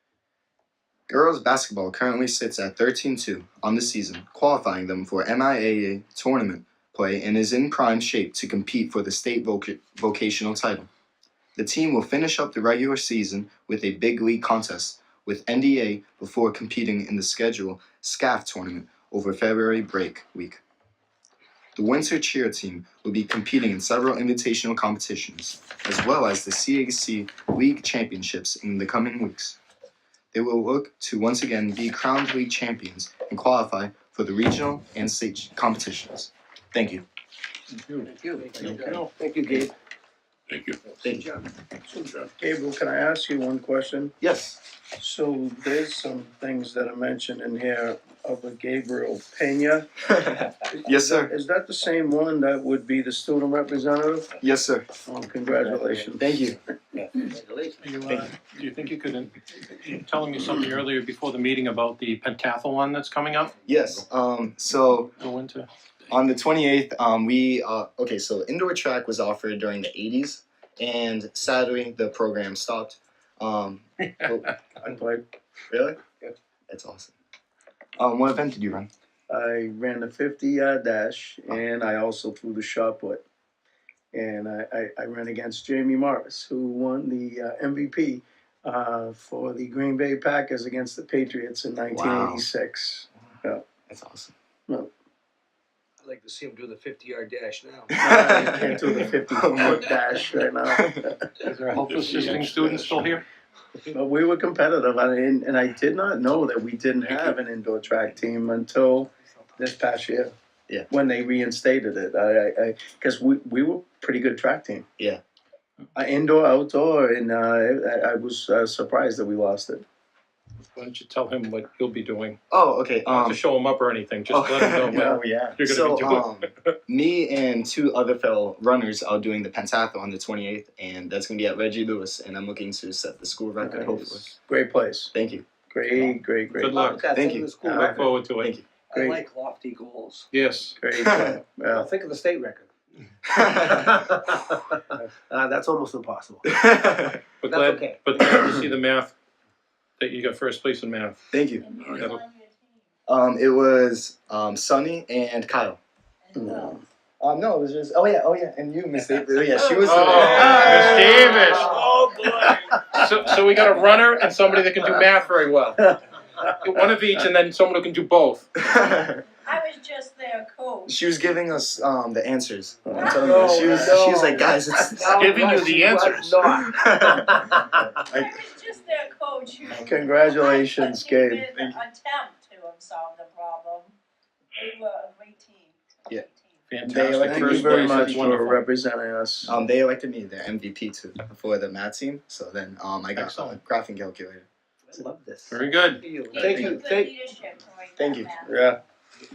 Girls basketball currently sits at 13 2 on the season, qualifying them for MIAA tournament play and is in prime shape to compete for the state voc- vocational title. The team will finish up the regular season with a big league contest with NDA before competing in the scheduled SCAF tournament over February break week. The Winter Cheer team will be competing in several invitational competitions, as well as the CAC League Championships in the coming weeks. They will look to once again be crowned league champions and qualify for the regional and state competitions. Thank you. Thank you. Thank you. Thank you, Gabe. Thank you. Thank you. Gabriel, can I ask you one question? Yes. So there's some things that are mentioned in here of a Gabriel Pena. yes, sir. Is that the same one that would be the student representative? Yes, sir. Oh, congratulations. Thank you. Congratulations. You, uh, do you think you could, you were telling me something earlier before the meeting about the pentathlon that's coming up, Yes. Um, so go into? on the 28th um, we uh, okay so indoor track was offered during the 80s and sadly the program stopped um, I played, really Yeah. that's awesome um, what event did you run I ran the fifty yard dash and I also threw the shot put. And I, I, I ran against Jamie Morris, who won the uh, MVP uh, for the Green Bay Packers against the Patriots in nineteen eighty-six. that's awesome I'd like to see him do the fifty yard dash now. I can't do the fifty foot dash right now. Is there a health assisting student still here? But we were competitive, and I, didn't- and I did not know that we didn't have an indoor track team until this past year. Yeah. When they reinstated it, I, I, I because we, we were pretty good track team. Yeah. Uh, indoor, outdoor, and uh, I, I was uh, surprised that we lost it. Why don't you tell him what you'll be doing? oh okay Not to um, show him up or anything, just oh, let him know Yeah, what yeah. you're gonna be so um, doing. me and two other fellow runners are doing the pentathlon on the 28th and that's going to be at reggie lewis and i'm looking to set the school record hopefully Uh, Great place. thank you Great, great, great, Good luck, That's Thank in you. the school Uh, look record. forward to thank it. you I great. like lofty goals. Yes, great. uh, Well, yeah. think of the state record. Uh, that's almost impossible. but That's glad, okay. but glad to see the math, that you got first place in math. thank you All right. um, it was um, sunny and kyle Um, no, it was just. Oh yeah, oh yeah, and you, Miss Davis. Oh yeah, she was. Oh, Miss Davis. Oh, boy. So, so we got a runner and somebody that can do math very well. One of each and then someone who can do both. Davis. I was just their coach. she was giving us um the answers. I'm Uh, telling No, you, she was. no. She was like, guys, it's. it's No, Giving you yes, the he was answers. not. I I, was just their coach who. Congratulations, I couldn't Gabe. even Attempt to solve the problem. We were a great team. a Yeah. great team. They Fantastic. like Thank you First very place, much that's for wonderful. Uh, representing us. um, they elected me their MVP too for the math team. So then, um, I got a Excellent. graphing calculator. I love this. Very good. Thank you, Good thank, leadership to make Thank that you. happen. Yeah.